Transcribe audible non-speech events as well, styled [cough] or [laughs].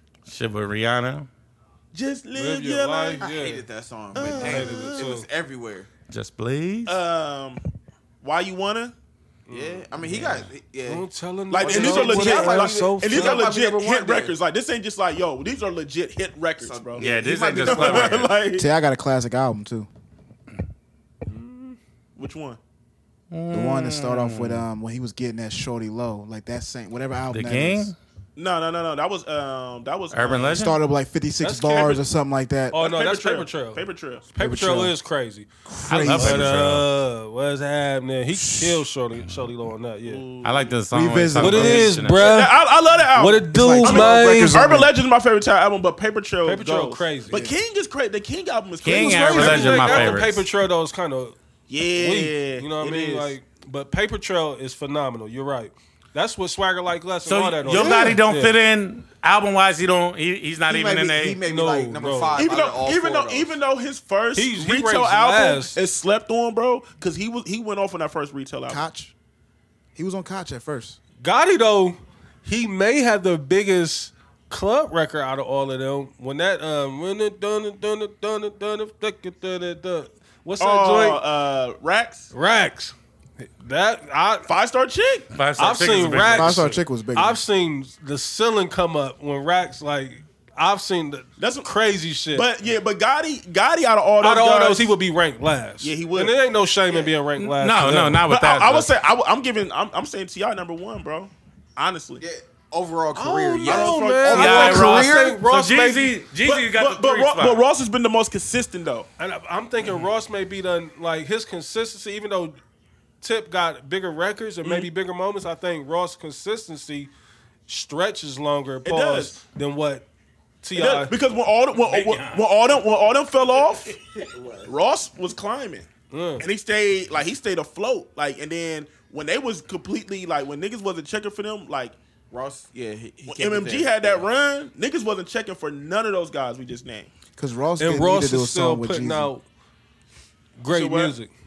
Shit with Rihanna, Just live, live your, your life. life. I Yeah. hated that song, but Mm. damn, hated it it too. was everywhere. just please. Um, why you wanna? Mm. Yeah, I mean, he got yeah. Don't tell him. Like, no and these one. are Well, legit. T.I. might like, be so and these fun. are Might be legit number one hit then. records. Like this ain't just like yo, these are legit hit records, bro. yeah, [laughs] this might ain't be just club records. like T, I got a classic album too. which one? The one that start off with um when he was getting that shorty low, like that same whatever album. The that King? is. No, no, no, no. That was um, that was Urban um, Legend. Started with like 56 That's bars Cameron- or something like that. Oh no, that's Paper Trail. Paper, Paper Trail. Trail, Trail. is crazy. I love Paper Crazy. But Trail. uh, what's happening? He killed Shorty, Shorty Low on that. Yeah. I like this song. when Revisit. talk What What about it is, this shit. Yeah, bruh? I, I love that album. Uh, What it do, like 12 man? records. Urban Legend is my favorite Ty album, but Paper Trail. Paper Trail goes. crazy. But King is crazy. The King album is King crazy. and Urban Legend are my Everything after favorites. Paper Trail though is kind of Yeah, weak. You know what I it mean? is. Like, but Paper Trail is phenomenal. You're right. That's what Swagger Like Less So and all that. on Yo it. Gotti don't Yeah. fit in album wise. He don't. He, he's not He even may in be, a. he may be No, like number no. five. even out of though, all even four though, of those. even though his first He's- he retail raised album last. is slept on, bro, because he was he went off on that first retail album. Koch. He was on Koch at first. Gotti though, he may have the biggest club record out of all of them. When that um, when it done it done it done it done it done it done it done it. What's that Oh, joint? uh, Racks. Racks. That I Five star chick. I've seen racks. Five star chick was big. I've seen the ceiling come up when racks like I've seen the, That's that's what- crazy shit. But yeah, but Gotti, Gotti out of all those out of all guys- those, he would be ranked last. Yeah, he would. And there ain't no shame in being ranked last. No, to no, them. not with But I, that. I though. would say I, would- I'm giving. I'm, I'm saying Ti number one, bro. Honestly. Yeah, overall career. Oh, yes. no, fuck- man. Yeah, I think Ross. I think Ross so may be- Jeezy, Jeezy But, got but, the but, three Ro- spot. but mm-hmm. Ross has been the most consistent though. and I- I'm thinking Ross may be done. Like his consistency, even though Tip got bigger records and Mm-hmm. maybe bigger moments, I think Ross' consistency stretches longer. does. Pause than what Ti. Yeah, because when all the, when, when, when all them when all them fell off, Ross was climbing, and he stayed like he stayed afloat. Like and then when they was completely like when niggas wasn't checking for them, like Ross. Yeah, he, he when kept it MMG there. had that run, niggas wasn't checking for none of those guys we just named. because Ross and didn't need Ross to do a is still song with putting Jeezy. out great So what- music.